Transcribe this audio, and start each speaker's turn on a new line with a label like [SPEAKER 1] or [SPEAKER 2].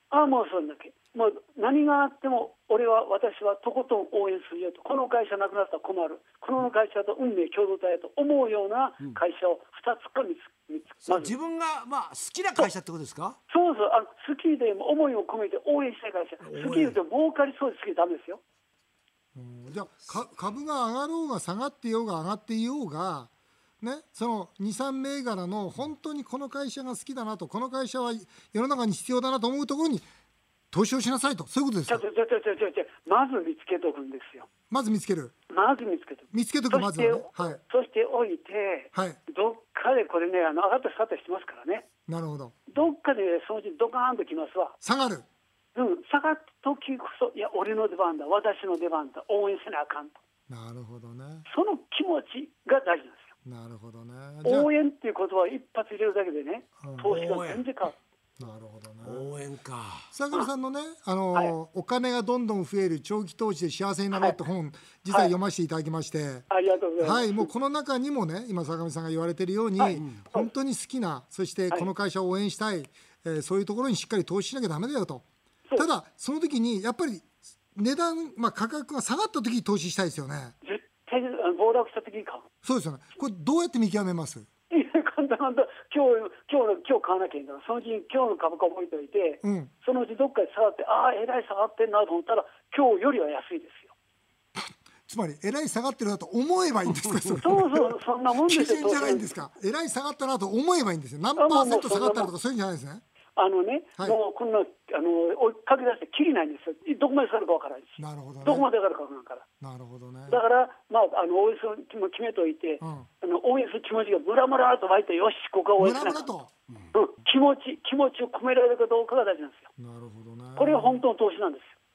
[SPEAKER 1] あ、もうそれだけ、もう何があっても、俺は、私はとことん応援するよと、この会社なくなったら困る、この会社と運命共同体だと思うような会社を2つか3つ、
[SPEAKER 2] そう
[SPEAKER 1] まず
[SPEAKER 2] 自分がまあ好きな会社ってことですか。
[SPEAKER 1] そうそうあの、好きでも思いを込めて応援したい会社、好きでも儲かりそうで好きでダメですよ。
[SPEAKER 3] じゃあか株が上がろうが下がってようが上がっていようが、ね、その23銘柄の本当にこの会社が好きだなとこの会社は世の中に必要だなと思うところに投資をしなさいとそういうことです
[SPEAKER 1] ちょ
[SPEAKER 3] か
[SPEAKER 1] ちょちょちょちょちょまず見つけとくんですよ。
[SPEAKER 3] まず見つける
[SPEAKER 1] まず見つけとく。
[SPEAKER 3] 見つけと
[SPEAKER 1] そ
[SPEAKER 3] くま
[SPEAKER 1] し
[SPEAKER 3] ず
[SPEAKER 1] て、
[SPEAKER 3] はねはい
[SPEAKER 1] そしておいて、
[SPEAKER 3] はい
[SPEAKER 1] どっかでこれね、あの上がったり下がったりしてますからね。
[SPEAKER 3] なるほど
[SPEAKER 1] どっかでそのうちドカーンときますわ。
[SPEAKER 3] 下がる
[SPEAKER 1] うん、下がった時こそ、いや、俺の出番だ、私の出番だ、応援せなあかんと。
[SPEAKER 3] なるほどね
[SPEAKER 1] その気持ちが大事なんですよ。
[SPEAKER 3] なるほどねじゃあ
[SPEAKER 1] 応援っていう言葉を一発入れるだけでね、投資が全然変わる。
[SPEAKER 3] なるほどね
[SPEAKER 2] 応援か。
[SPEAKER 3] 佐上さんのね、あの
[SPEAKER 1] はい
[SPEAKER 3] お金がどんどん増える長期投資で幸せになろうって本、実は読ませていただきまして、
[SPEAKER 1] ありがとうございます。
[SPEAKER 3] はい、もうこの中にもね、今坂上さんが言われているように、
[SPEAKER 1] はい
[SPEAKER 3] 本当に好きな、そしてこの会社を応援したい、えーそういうところにしっかり投資しなきゃダメだよと。
[SPEAKER 1] そう
[SPEAKER 3] ただその時にやっぱり値段、まあ価格が下がった時に投資したいですよね。
[SPEAKER 1] 絶対にあの暴落した時に買う。
[SPEAKER 3] そうですよね。これどうやって見極めます？
[SPEAKER 1] いや、簡単簡単。今日、今日の、今日買わなきゃいけないから、そのうちに今日の株価覚えておいて、
[SPEAKER 3] うん
[SPEAKER 1] そのうちどっかで下がって、ああ、えらい下がってんなと思ったら、今日よりは安いですよ。
[SPEAKER 3] つまりえらい下がってるなと思えばいいんですか？それ
[SPEAKER 1] そうそう、そんなもんで
[SPEAKER 3] 基
[SPEAKER 1] す よ。
[SPEAKER 3] 準じゃないんですか？えらい下がったなと思えばいいんですよ。何パーセント下がったとかそういうんじゃないですね。
[SPEAKER 1] あのね、
[SPEAKER 3] はい
[SPEAKER 1] もうこんな、あの、追いかけ出してきりないんですよ。どこまで下がるかわからないし。
[SPEAKER 3] なるほどね
[SPEAKER 1] こまで上がるかわからんから。
[SPEAKER 3] なるほどね。
[SPEAKER 1] だから、まあ、あの、応援する気も決めといて、
[SPEAKER 3] うん
[SPEAKER 1] あの、応援する気持ちがムラムラっと湧いて、よし、ここは応
[SPEAKER 3] ム
[SPEAKER 1] 援
[SPEAKER 3] ラ
[SPEAKER 1] し
[SPEAKER 3] ム
[SPEAKER 1] な
[SPEAKER 3] ラ
[SPEAKER 1] きゃ
[SPEAKER 3] と。
[SPEAKER 1] うん、気持ち、気持ちを込められるかどうかが大事なんですよ。
[SPEAKER 3] なるほどね。
[SPEAKER 1] これが本当の投資なんですよ。